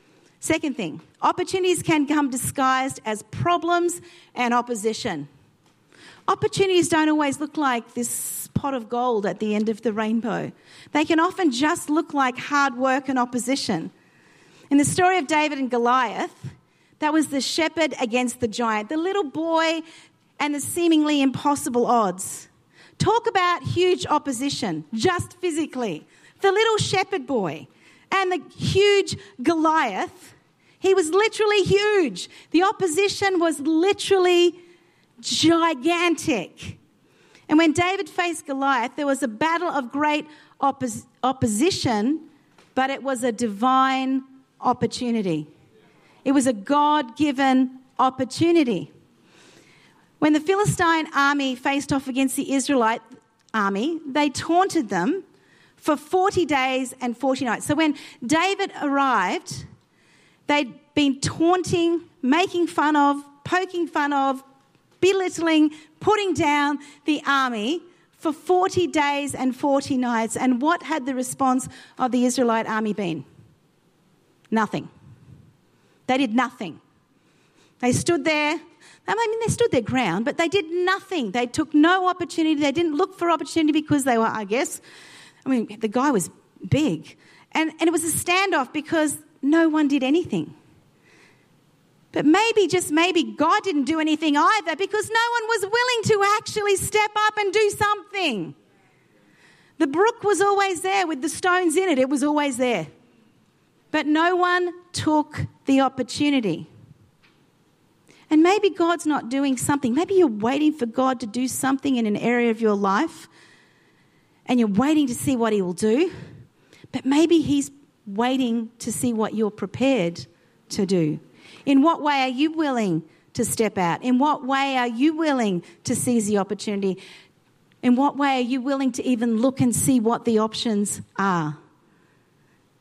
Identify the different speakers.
Speaker 1: Second thing, opportunities can come disguised as problems and opposition. Opportunities don't always look like this pot of gold at the end of the rainbow. They can often just look like hard work and opposition. In the story of David and Goliath, that was the shepherd against the giant, the little boy and the seemingly impossible odds. Talk about huge opposition, just physically. The little shepherd boy and the huge Goliath, he was literally huge. The opposition was literally gigantic. And when David faced Goliath, there was a battle of great oppos- opposition, but it was a divine opportunity. It was a God given opportunity. When the Philistine army faced off against the Israelite army, they taunted them for 40 days and 40 nights. So when David arrived, they'd been taunting, making fun of, poking fun of, belittling, putting down the army for 40 days and 40 nights. And what had the response of the Israelite army been? Nothing. They did nothing. They stood there. I mean, they stood their ground, but they did nothing. They took no opportunity. They didn't look for opportunity because they were, I guess, I mean, the guy was big. And, and it was a standoff because no one did anything. But maybe, just maybe, God didn't do anything either because no one was willing to actually step up and do something. The brook was always there with the stones in it, it was always there. But no one took the opportunity. And maybe God's not doing something. Maybe you're waiting for God to do something in an area of your life and you're waiting to see what He will do. But maybe He's waiting to see what you're prepared to do. In what way are you willing to step out? In what way are you willing to seize the opportunity? In what way are you willing to even look and see what the options are?